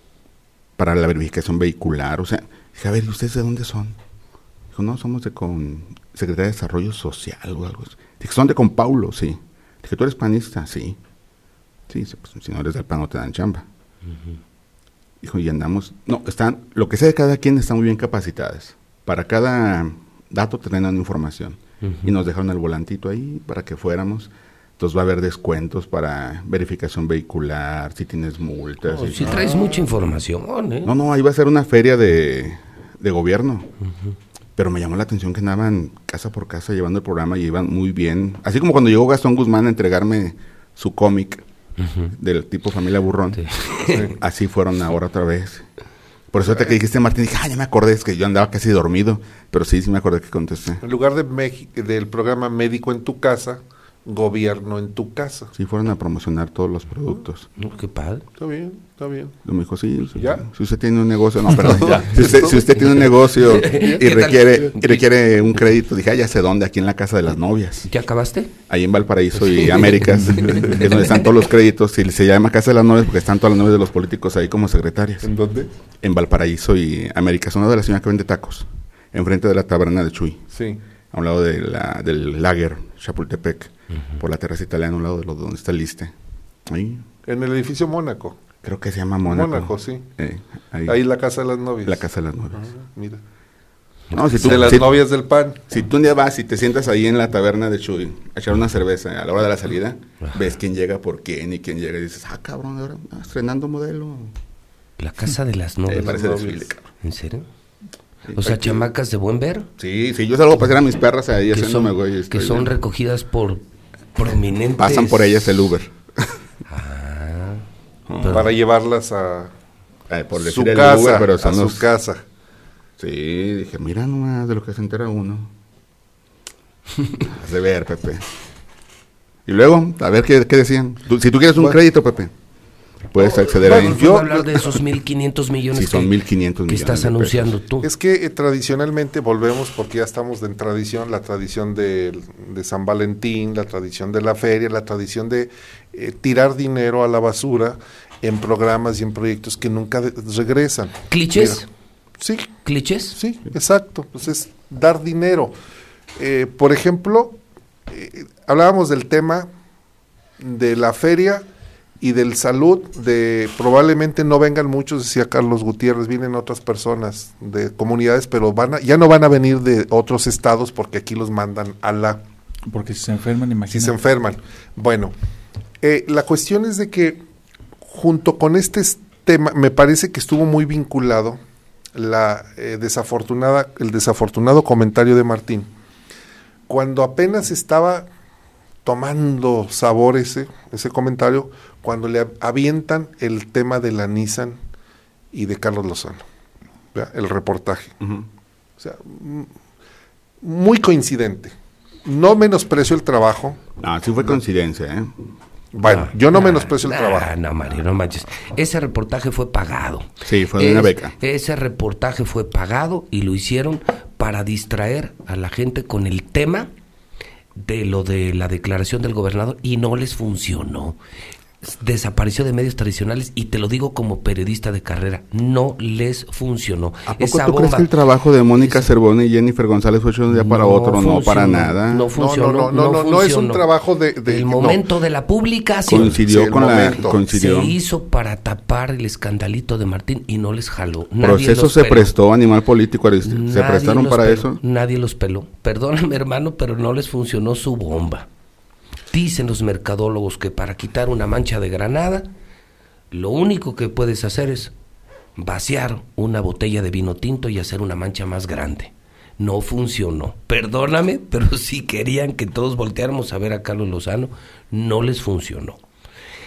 para la verificación vehicular, o sea, dije, a ver, ¿y ustedes de dónde son? Dijo, no, somos de con Secretaría de Desarrollo Social o algo así. Dije, son de con Paulo, sí. Dije, ¿tú eres panista? Sí. Sí, pues, si no eres del PAN no te dan chamba. Dijo, y andamos, no, están, lo que sé de cada quien están muy bien capacitadas. Para cada dato te dan información. Y nos dejaron el volantito ahí para que fuéramos. Entonces va a haber descuentos para verificación vehicular, si tienes multas. Oh, y- sí traes mucha información, ¿eh? no, no, ahí va a ser una feria de, de gobierno. Pero me llamó la atención que andaban casa por casa llevando el programa y iban muy bien. Así como cuando llegó Gastón Guzmán a entregarme su cómic del tipo Familia Burrón. Sí. Así fueron ahora otra vez. Por eso te que dijiste, Martín, dije, ah, ya me acordé, es que yo andaba casi dormido. Pero sí, sí me acordé que contesté. En lugar de México, del programa Médico en tu casa, Gobierno en tu casa. Sí, fueron a promocionar todos los productos. No, qué padre. Está bien, está bien. Y me dijo, sí, ¿Ya? si usted tiene un negocio, no, perdón, ya. Si usted, si usted tiene un negocio y requiere, y requiere un crédito, dije, ah, ya sé dónde, aquí en la casa de las novias. ¿Ya acabaste? Ahí en Valparaíso y Américas, que es donde están todos los créditos, y se llama Casa de las Novias porque están todas las novias de los políticos ahí como secretarias. ¿En dónde? En Valparaíso y Américas, una de la señora que vende tacos, enfrente de la taberna de Chuy, Sí. a un lado de la, del lager Chapultepec, por la terraza italiana, a un lado de donde está el liste. Ahí, En el edificio Mónaco. creo que se llama Mónaco. Mónaco, sí. Eh, ahí, Ahí la casa de las novias. la Casa de las Novias. Ah, mira. No, si tú, De las si- novias del pan. si tú un día vas y te sientas ahí en la taberna de Chuy a echar una cerveza a la hora de la salida, ves quién llega por quién y quién llega y dices, ah, cabrón, ahora ah, estrenando modelo. La casa de las Eh, novias. parece novias. desfile, cabrón. ¿En serio? Sí, O sea, chamacas de buen ver, Sí, sí, yo salgo a pasear a mis perras ahí que haciéndome son, güey. que son bien. recogidas por prominentes. Pasan por ellas el Uber. Ah, pero- Para llevarlas a Eh, por su el casa. Uber, pero a su casa. Sí, dije, mira nomás de lo que se entera uno. Has de ver, Pepe. Y luego, a ver qué, qué decían. Tú- si tú quieres un Bueno. crédito, Pepe, puedes acceder bueno, ahí. Vamos yo- a hablar de esos 1.500 millones Sí, son que- 1.500 que millones estás de anunciando tú. Es que eh, tradicionalmente volvemos, porque ya estamos en tradición, la tradición de, de San Valentín, la tradición de la feria, la tradición de eh, tirar dinero a la basura en programas y en proyectos que nunca de- regresan. ¿Clichés? Mira, Sí, ¿Clichés? Sí, exacto. Pues es dar dinero. Eh, por ejemplo, eh, hablábamos del tema de la feria y del salud, de probablemente no vengan muchos, decía Carlos Gutiérrez, vienen otras personas de comunidades, pero van a- ya no van a venir de otros estados porque aquí los mandan a la Porque si se enferman, imagínate. si se enferman. Bueno, eh, la cuestión es de que junto con este tema, me parece que estuvo muy vinculado la eh, desafortunada, el desafortunado comentario de Martín. Cuando apenas estaba tomando sabor ese, ese comentario, cuando le av- avientan el tema de la Nissan y de Carlos Lozano, ¿verdad? el reportaje. O sea, muy coincidente. No menosprecio el trabajo. No, sí fue coincidencia, ¿eh? Bueno, yo no menosprecio el trabajo. No, Mario, no manches. Ese reportaje fue pagado. Sí, fue de una beca. Ese reportaje fue pagado y lo hicieron para distraer a la gente con el tema de lo de la declaración del gobernador y no les funcionó. Desapareció de medios tradicionales y te lo digo como periodista de carrera, no les funcionó. ¿A poco tú crees que el trabajo de Mónica Cervone y Jennifer González fue de un día para otro? no, para nada. No funcionó. No, no, no, no, es un trabajo de... el momento de la publicación. Coincidió con la... Coincidió. Se hizo para tapar el escandalito de Martín y no les jaló. Proceso se prestó, animal político, ¿se prestaron para eso? Nadie los peló. Perdóname hermano, pero no les funcionó su bomba. Dicen los mercadólogos que para quitar una mancha de granada, lo único que puedes hacer es vaciar una botella de vino tinto y hacer una mancha más grande. No funcionó. Perdóname, pero si querían que todos volteáramos a ver a Carlos Lozano, no les funcionó.